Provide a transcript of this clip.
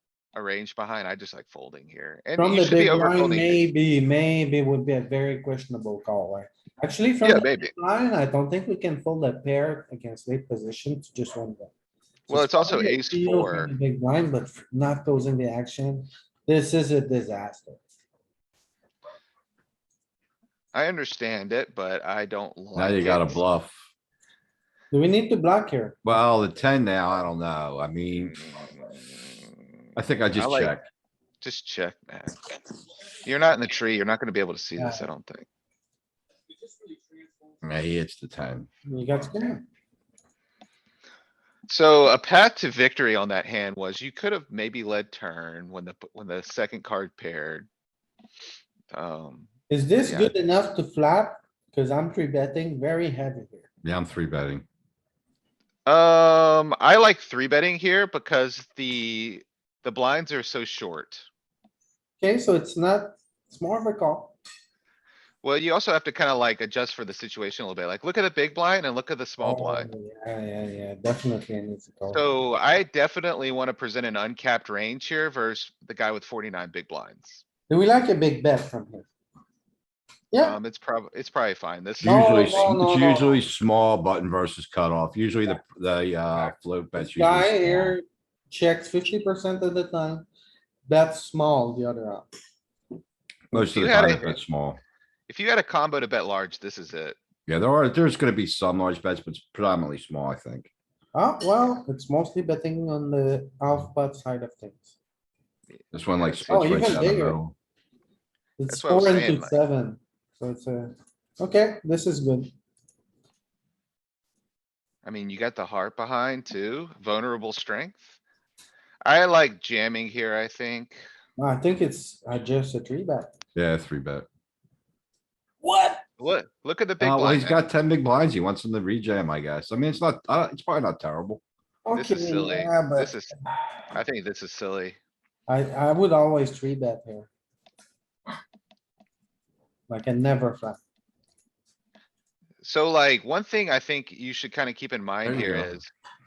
a range behind, I just like folding here. And from you the should be big over line, folding. here. maybe, maybe would be a very questionable call, right? Actually, from Yeah, the maybe. line, I don't think we can fold a pair against late position to just one bet. So Well, it's also probably a ace steal from four. the Big blind, but not closing the action. This is a disaster. I understand it, but I don't like. Now you got a it. bluff. Do we need to block here? Well, the ten now, I don't know. I mean, I think I just like- check. Just check, man. You're not in the tree. You're not gonna be able to see this, I don't think. Yeah, he hits the ten. You got scared. So a path to victory on that hand was you could have maybe led turn when the, when the second card paired. Um, Is this Yeah. good enough to flap? Cause I'm three betting very heavy here. Yeah, I'm three betting. um, I like three betting here because the, the blinds are so short. Okay, so it's not, it's more of a call. Well, you also have to kinda like adjust for the situation a little bit. Like, look at the big blind and look at the small Oh, blind. Yeah, yeah, yeah, definitely I need to call. So I definitely wanna present an uncapped range here versus the guy with forty-nine big blinds. Do we like a big bet from here? Yeah, Um, it's prob, it's probably fine. This. No, Usually, s- no, no, it's no. usually small button versus cutoff. Usually the, the, uh, float bets. usually guy small. here checks fifty percent of the time. That's small the other out. Most of You the had time, a- it's bet small. If you had a combo to bet large, this is it. Yeah, there are, there's gonna be some large bets, but it's predominantly small, I think. Oh, well, it's mostly betting on the off pot side of things. This one like Oh, splits right even down the bigger. middle. It's That's what I was four saying, into like- seven, so it's a, okay, this is good. I mean, you got the heart behind too, vulnerable strength. I like jamming here, I think. I think it's, I just a three bet. Yeah, three bet. What? Look, look at the big Uh, well, blind. he's man. got ten big blinds. He wants him to rejam, I guess. I mean, it's not, uh, it's probably not terrible. This is silly. Okay, yeah, This but is, I think this is silly. I, I would always three bet here. Like I never flat. So like, one thing I think you should kinda keep in mind There you here go. is,